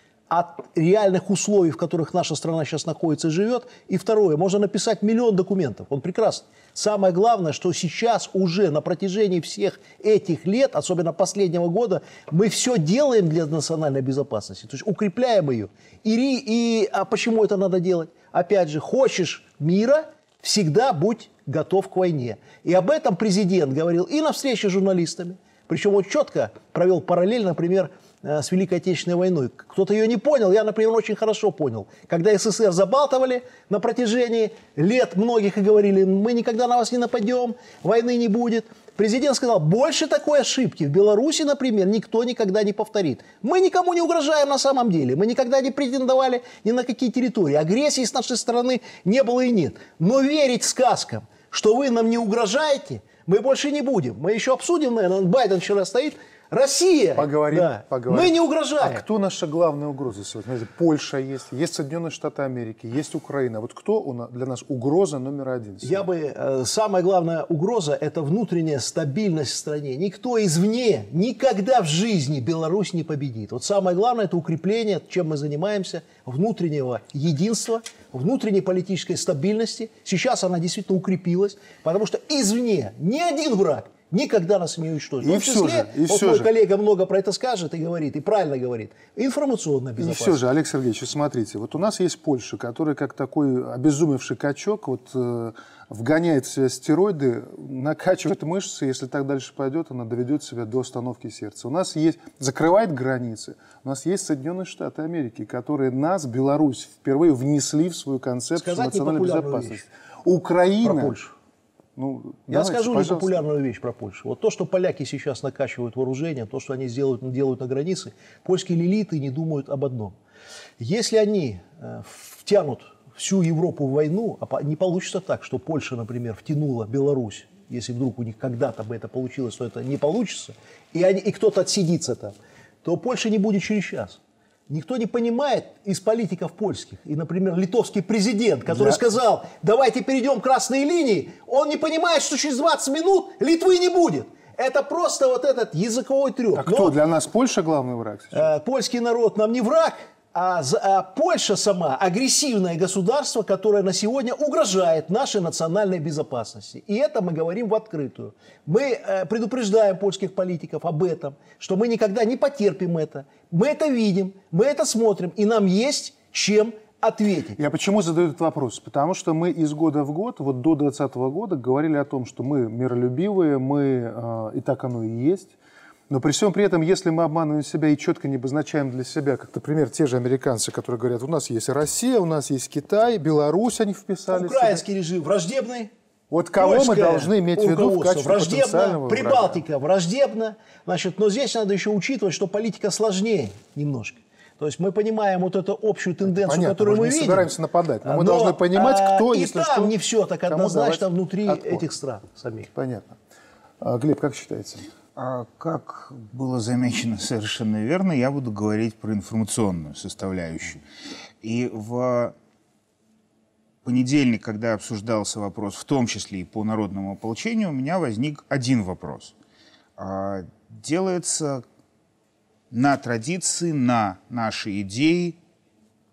от реальных условий, в которых наша страна сейчас находится и живет. И второе, можно написать миллион документов, он прекрасный. Самое главное, что сейчас уже на протяжении всех этих лет, особенно последнего года, мы все делаем для национальной безопасности, то есть укрепляем ее. И, и а почему это надо делать? Опять же, хочешь мира, всегда будь готов к войне. И об этом президент говорил и на встрече с журналистами, причем он четко провел параллель, например, с Великой Отечественной войной. Кто-то ее не понял, я, например, очень хорошо понял. Когда СССР забалтывали на протяжении лет многих и говорили, мы никогда на вас не нападем, войны не будет. Президент сказал, больше такой ошибки в Беларуси, например, никто никогда не повторит. Мы никому не угрожаем на самом деле. Мы никогда не претендовали ни на какие территории. Агрессии с нашей стороны не было и нет. Но верить сказкам, что вы нам не угрожаете, мы больше не будем. Мы еще обсудим, наверное, Байден вчера стоит, Россия. Поговорим, да. поговорим. Мы не угрожаем. А кто наша главная угроза сегодня? Польша есть, есть Соединенные Штаты Америки, есть Украина. Вот кто у нас- для нас угроза номер один? Я бы, э, самая главная угроза – это внутренняя стабильность в стране. Никто извне никогда в жизни Беларусь не победит. Вот самое главное – это укрепление, чем мы занимаемся, внутреннего единства, внутренней политической стабильности. Сейчас она действительно укрепилась, потому что извне ни один враг никогда нас не уничтожит. И В всё числе, же, и вот всё мой же. коллега много про это скажет и говорит, и правильно говорит. Информационная И безопасность. все же, Олег Сергеевич, смотрите, вот у нас есть Польша, которая как такой обезумевший качок вот, э, вгоняет в себя стероиды, накачивает мышцы, если так дальше пойдет, она доведет себя до остановки сердца. У нас есть, закрывает границы, у нас есть Соединенные Штаты Америки, которые нас, Беларусь, впервые внесли в свою концепцию Сказать национальной безопасности. Украина... Про Польшу. Ну, Я давайте, скажу пожалуйста. непопулярную вещь про Польшу. Вот то, что поляки сейчас накачивают вооружение, то, что они сделают, делают на границе, польские элиты не думают об одном. Если они э, втянут всю Европу в войну, а не получится так, что Польша, например, втянула Беларусь, если вдруг у них когда-то бы это получилось, то это не получится, и, они, и кто-то отсидится там, то Польши не будет через час. Никто не понимает из политиков польских. И, например, литовский президент, который Я- сказал, давайте перейдем красные линии, он не понимает, что через 20 минут Литвы не будет. Это просто вот этот языковой трюк. А кто? Для нас Польша главный враг сейчас? Э, польский народ нам не враг, а, а Польша сама агрессивное государство, которое на сегодня угрожает нашей национальной безопасности. И это мы говорим в открытую. Мы э, предупреждаем польских политиков об этом, что мы никогда не потерпим это. Мы это видим, мы это смотрим, и нам есть чем ответить. Я почему задаю этот вопрос? Потому что мы из года в год, вот до 2020 года, говорили о том, что мы миролюбивые, мы, э, и так оно и есть. Но при всем при этом, если мы обманываем себя и четко не обозначаем для себя, как, например, те же американцы, которые говорят, у нас есть Россия, у нас есть Китай, Беларусь, они вписали себя. Украинский режим враждебный, Вот кого мы Польское должны иметь в виду в качестве враждебно, потенциального врага? Прибалтика враждебно. Значит, но здесь надо еще учитывать, что политика сложнее немножко. То есть мы понимаем вот эту общую тенденцию, Понятно, которую мы мы же не видим. собираемся нападать, но мы должны понимать, а, кто, и если там что, не все так однозначно внутри отпор. этих стран самих. Понятно. А, Глеб, как считаете? А Как было замечено совершенно верно, я буду говорить про информационную составляющую. И в понедельник, когда обсуждался вопрос, в том числе и по народному ополчению, у меня возник один вопрос. А, Делается на традиции, на наши идеи